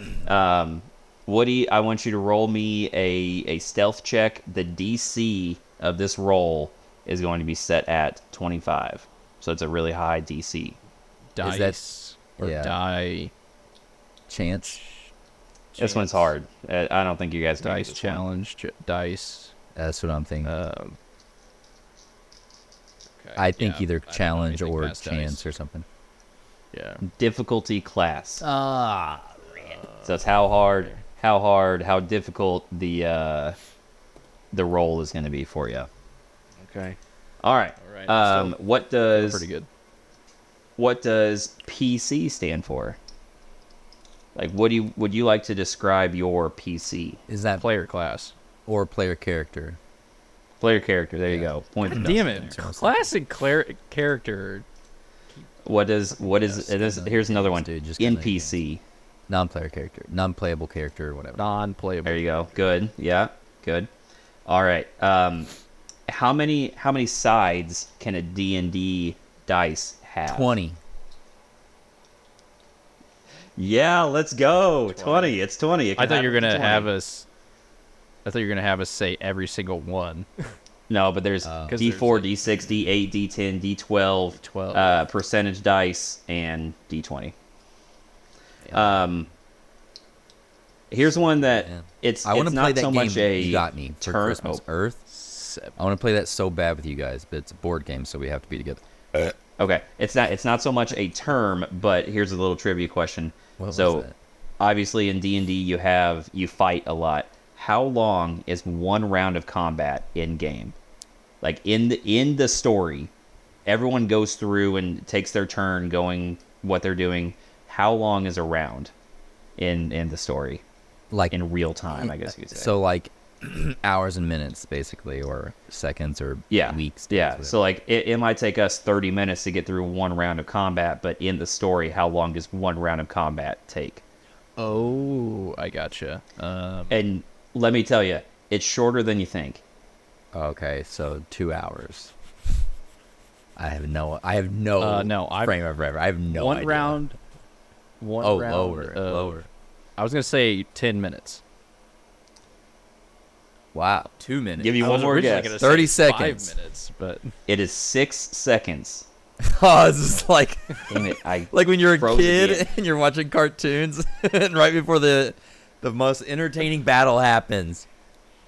Um, Woody, I want you to roll me a a stealth check. The DC of this roll is going to be set at twenty five, so it's a really high DC. that- Dice or yeah. die. chance. This one's hard. Uh, I don't think you guys can do Dice this one. challenge. Ch- dice. That's what I'm thinking. Um, I think yeah, either I don't know challenge anything or past dice. chance or something. Yeah. Difficulty class. Ah, So it's how hard, how hard, how difficult the uh, the roll is going to be for you. Okay. All right. All right, Um, what does Pretty good. what does PC stand for? Like, what do you would you like to describe your PC is that Player class. or player character? player character? There you go. Point. for Damn Dustin, it! so it's- Classic clar- character. What is what is Yes, this? no, Here's another one. dude, just get NPC. Non-player character, non-playable character, or whatever. Non-playable. There you go. Good. Yeah. Good. All right. Um, how many how many sides can a D and D dice have? Twenty. Yeah, let's go. 20. It's 20. It I can thought you were happen gonna 20. have us. I thought you were gonna have us say every single one. No, but there's Oh. 'Cause D4, D6, D8, D10, D12, 12. Uh, percentage dice, and D20. Um, here's one that Yeah. it's, I it's want to not play that so game much a you got me for turn- Christmas. oh, Earth. Seven. I want to play that so bad with you guys, but it's a board game, so we have to be together. okay, it's not it's not so much a term, but here's a little trivia question. What was so that? obviously in D and D you have you fight a lot. How long is one round of combat in game? Like in the in the story, everyone goes through and takes their turn going what they're doing. How long is a round in in the story? Like In real time, I guess you could say. So like hours and minutes, basically, or seconds, or yeah, weeks. days, yeah. whatever. So like it, it might take us thirty minutes to get through one round of combat, but in the story, how long does one round of combat take? Oh, I gotcha. Um, And let me tell you, it's shorter than you think. okay, so two hours. I have no. I have no. Uh, no, I've- frame of reference. I have no. one idea. round. One Oh, round lower, of- lower. I was gonna say ten minutes. Wow, two minutes. Give you one more guess. say 30 seconds. Five minutes, but It is six seconds. oh, this is like Damn it! I like when you're a Frozen kid game. and you're watching cartoons, and right before the the most entertaining battle happens.